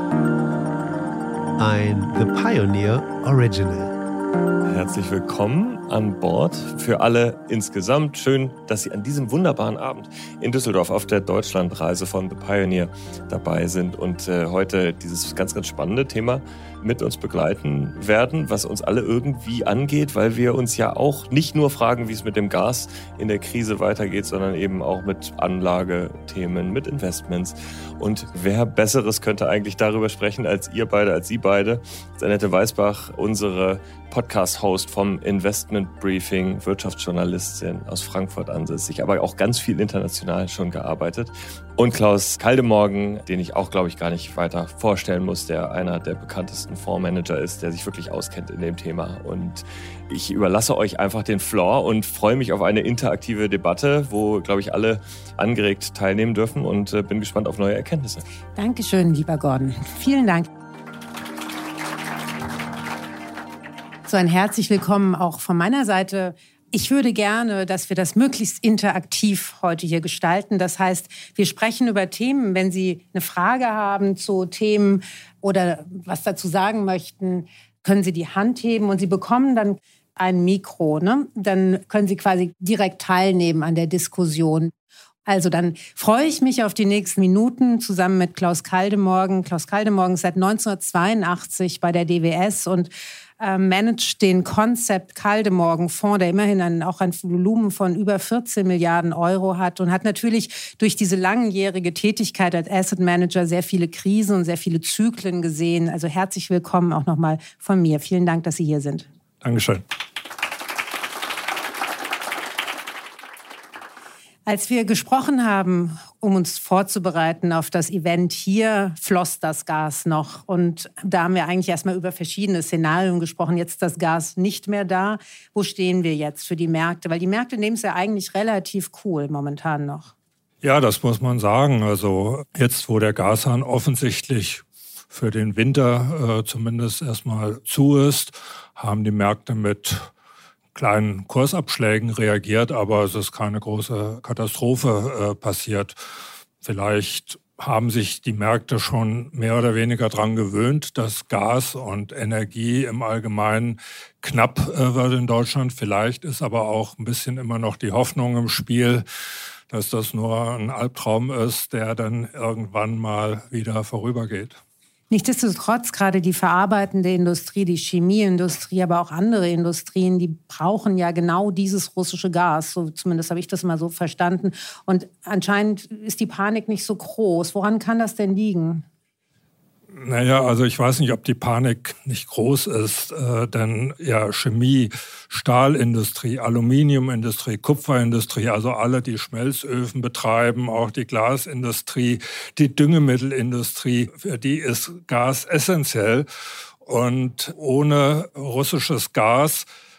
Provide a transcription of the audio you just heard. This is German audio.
Ein The Pioneer Original. Herzlich willkommen an Bord. Für alle insgesamt schön, dass Sie an diesem wunderbaren Abend in Düsseldorf auf der Deutschlandreise von The Pioneer dabei sind und äh, heute dieses ganz, ganz spannende Thema mit uns begleiten werden, was uns alle irgendwie angeht, weil wir uns ja auch nicht nur fragen, wie es mit dem Gas in der Krise weitergeht, sondern eben auch mit Anlagethemen, mit Investments. Und wer Besseres könnte eigentlich darüber sprechen als ihr beide, als Sie beide? Annette Weißbach, unsere Podcast-Host vom Investment Briefing, Wirtschaftsjournalistin aus Frankfurt ansässig, aber auch ganz viel international schon gearbeitet. Und Klaus Kaldemorgen, den ich auch, glaube ich, gar nicht weiter vorstellen muss, der einer der bekanntesten Fondsmanager ist, der sich wirklich auskennt in dem Thema. Und ich überlasse euch einfach den Floor und freue mich auf eine interaktive Debatte, wo, glaube ich, alle angeregt teilnehmen dürfen und äh, bin gespannt auf neue Erkenntnisse. Dankeschön, lieber Gordon. Vielen Dank. So ein herzlich willkommen auch von meiner Seite. Ich würde gerne, dass wir das möglichst interaktiv heute hier gestalten. Das heißt, wir sprechen über Themen. Wenn Sie eine Frage haben zu Themen oder was dazu sagen möchten, können Sie die Hand heben und Sie bekommen dann ein Mikro. Ne? Dann können Sie quasi direkt teilnehmen an der Diskussion. Also dann freue ich mich auf die nächsten Minuten zusammen mit Klaus Kaldemorgen. Klaus Kaldemorgen ist seit 1982 bei der DWS und äh, managt den Concept Kaldemorgen Fonds, der immerhin ein, auch ein Volumen von über 14 Milliarden Euro hat und hat natürlich durch diese langjährige Tätigkeit als Asset Manager sehr viele Krisen und sehr viele Zyklen gesehen. Also herzlich willkommen auch nochmal von mir. Vielen Dank, dass Sie hier sind. Dankeschön. Als wir gesprochen haben, um uns vorzubereiten auf das Event hier, floss das Gas noch. Und da haben wir eigentlich erstmal über verschiedene Szenarien gesprochen. Jetzt ist das Gas nicht mehr da. Wo stehen wir jetzt für die Märkte? Weil die Märkte nehmen es ja eigentlich relativ cool momentan noch. Ja, das muss man sagen. Also jetzt, wo der Gashahn offensichtlich für den Winter äh, zumindest erstmal zu ist, haben die Märkte mit kleinen Kursabschlägen reagiert, aber es ist keine große Katastrophe äh, passiert. Vielleicht haben sich die Märkte schon mehr oder weniger daran gewöhnt, dass Gas und Energie im Allgemeinen knapp äh, wird in Deutschland. Vielleicht ist aber auch ein bisschen immer noch die Hoffnung im Spiel, dass das nur ein Albtraum ist, der dann irgendwann mal wieder vorübergeht. Nichtsdestotrotz, gerade die verarbeitende Industrie, die Chemieindustrie, aber auch andere Industrien, die brauchen ja genau dieses russische Gas. So, zumindest habe ich das mal so verstanden. Und anscheinend ist die Panik nicht so groß. Woran kann das denn liegen? Naja, also ich weiß nicht, ob die Panik nicht groß ist, äh, denn ja, Chemie, Stahlindustrie, Aluminiumindustrie, Kupferindustrie, also alle, die Schmelzöfen betreiben, auch die Glasindustrie, die Düngemittelindustrie, für die ist Gas essentiell. Und ohne russisches Gas